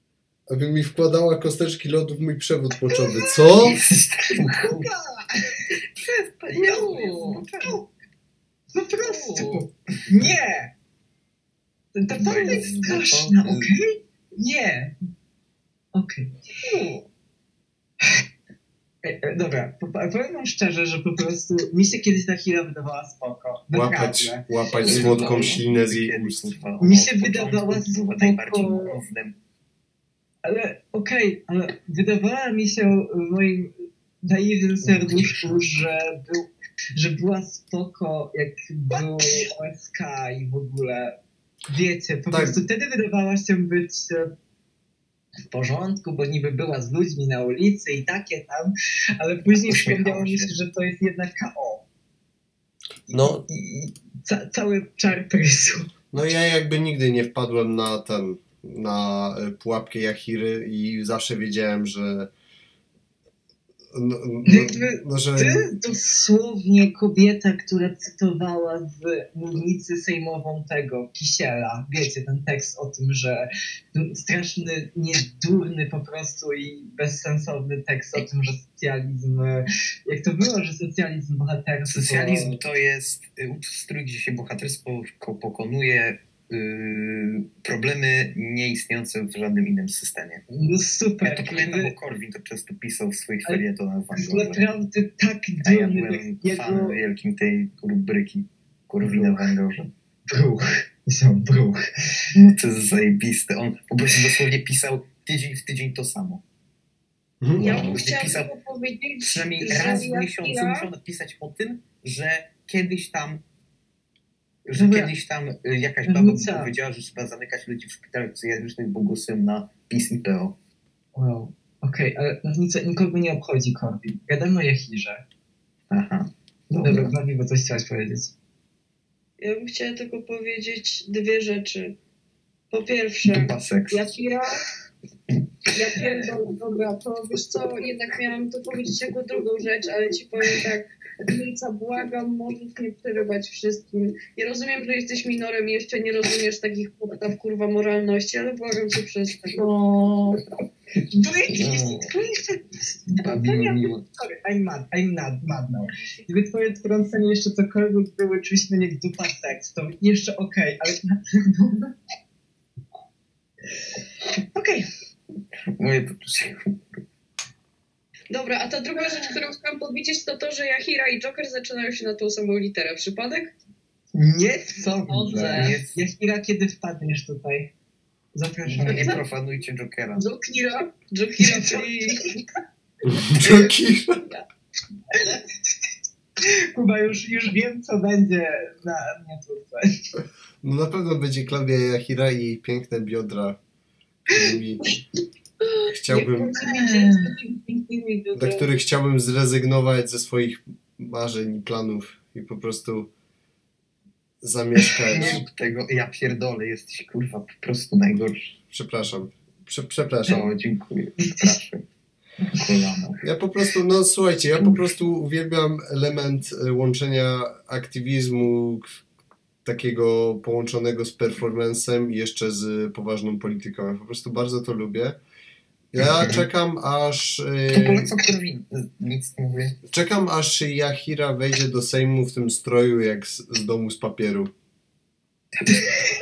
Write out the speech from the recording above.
Aby mi wkładała kosteczki lodu w mój przewód płciowy. Co? Uuu. Po prostu. Uuu. Nie! Ta No fajna i- jest straszna, no to- okej? Nie. Okej. Uuu. E, e, Dobra, po- powiem wam szczerze, że po prostu mi się kiedyś ta chwila wydawała spoko. Łapać, Naprawdę. łapać słodką ślinę z jej ust. Kurwa, Mi się od początku wydawała była spoko. najbardziej głównym. Ale okej, ale wydawała mi się w moim naiwnym serduszku, że, był, że była spoko, jak był OSK i w ogóle. Wiecie, po Tak. prostu wtedy wydawała się być e, w porządku, bo niby była z ludźmi na ulicy i takie tam, ale później Uśmiechała przypomniało mi się, się. że to jest jednak KO. I- No. I, i ca, cały czar prysu. No ja jakby nigdy nie wpadłem na ten, na y, pułapkę Jachiry i zawsze wiedziałem, że no, no, no, że Ty dosłownie kobieta, która cytowała z mównicy sejmową tego Kisiela. Wiecie, ten tekst o tym, że straszny, niedurny po prostu i bezsensowny tekst o tym, że socjalizm, e, jak to było, że socjalizm bohaterstwo. Socjalizm to jest y, ustrój, gdzie się bohaterstwo ko- pokonuje y, problemy nieistniejące w żadnym innym systemie. No Ja super. to pamiętam, bo Korwin to często pisał w swoich Ale- znaczy, felietonach w jest Angolze. naprawdę tak A ja durny byłem tekst, jego No. fanem wielkim tej rubryki Korwina w Angorze. bruch. Myślałem, bruch. No to jest zajebiste. On po prostu dosłownie pisał tydzień w tydzień to samo. Mhm. Ja bym Gdy chciała pisał tylko powiedzieć, przynajmniej że raz w Jachira- miesiącu muszą napisać o tym, że kiedyś tam że Dobra. kiedyś tam y, jakaś baba Różnica. powiedziała, że trzeba zamykać ludzi w szpitalach psychiatrycznych, bo głosują na PiS i PO. Wow. Okej, ale nic, nikogo nie obchodzi Korwin. Gadamy o Jachirze. Aha. Dobra, Dobra. Babi, bo coś chciałaś powiedzieć. Ja bym chciała tylko powiedzieć dwie rzeczy. Po pierwsze, Dupa seks. Jachira... Ja pierdolę, dobra, to wiesz co, jednak miałam to powiedzieć jako drugą rzecz, ale ci powiem tak, Milica, błagam, możesz nie przerywać wszystkim. Ja rozumiem, że jesteś minorem i jeszcze nie rozumiesz takich podstaw, kurwa, moralności, ale błagam cię przestań. No. No. Babi To nie- miło. Sorry, I'm mad, I'm mad, mad now. Gdyby twoje trącenie jeszcze cokolwiek były czymś na jak dupa seks, to jeszcze okej, ale naprawdę... Okej, Moje poczucie. Dobra, a ta druga rzecz, którą chciałam powiedzieć, to to, że Jachira i Joker zaczynają się na tą samą literę. Przypadek? nie sądzę. Sądzę. Jachira, kiedy wpadniesz tutaj? Zapraszam. Nie profanujcie Jokera. Jokira. Jokira, czyli... Joki. Kuba, już, już wiem, co będzie na miniaturce. No na pewno będzie Klaudia Jachira i jej piękne biodra, którymi chciałbym, do których Tak, chciałbym zrezygnować ze swoich marzeń i planów i po prostu zamieszkać. Nie rób tego. Ja pierdolę, jesteś kurwa po prostu najgorszy. Przepraszam. Prze, przepraszam. O, dziękuję. Przepraszam. Kolano. Ja po prostu, no słuchajcie, ja po prostu uwielbiam element e, łączenia aktywizmu, k- takiego połączonego z performancem i jeszcze z poważną polityką. Ja po prostu bardzo to lubię. Ja Mhm. czekam aż. To y, polecam Korwin. Nic nie mówię. Czekam aż Yahira wejdzie do Sejmu w tym stroju jak z, z domu z papieru. Tak.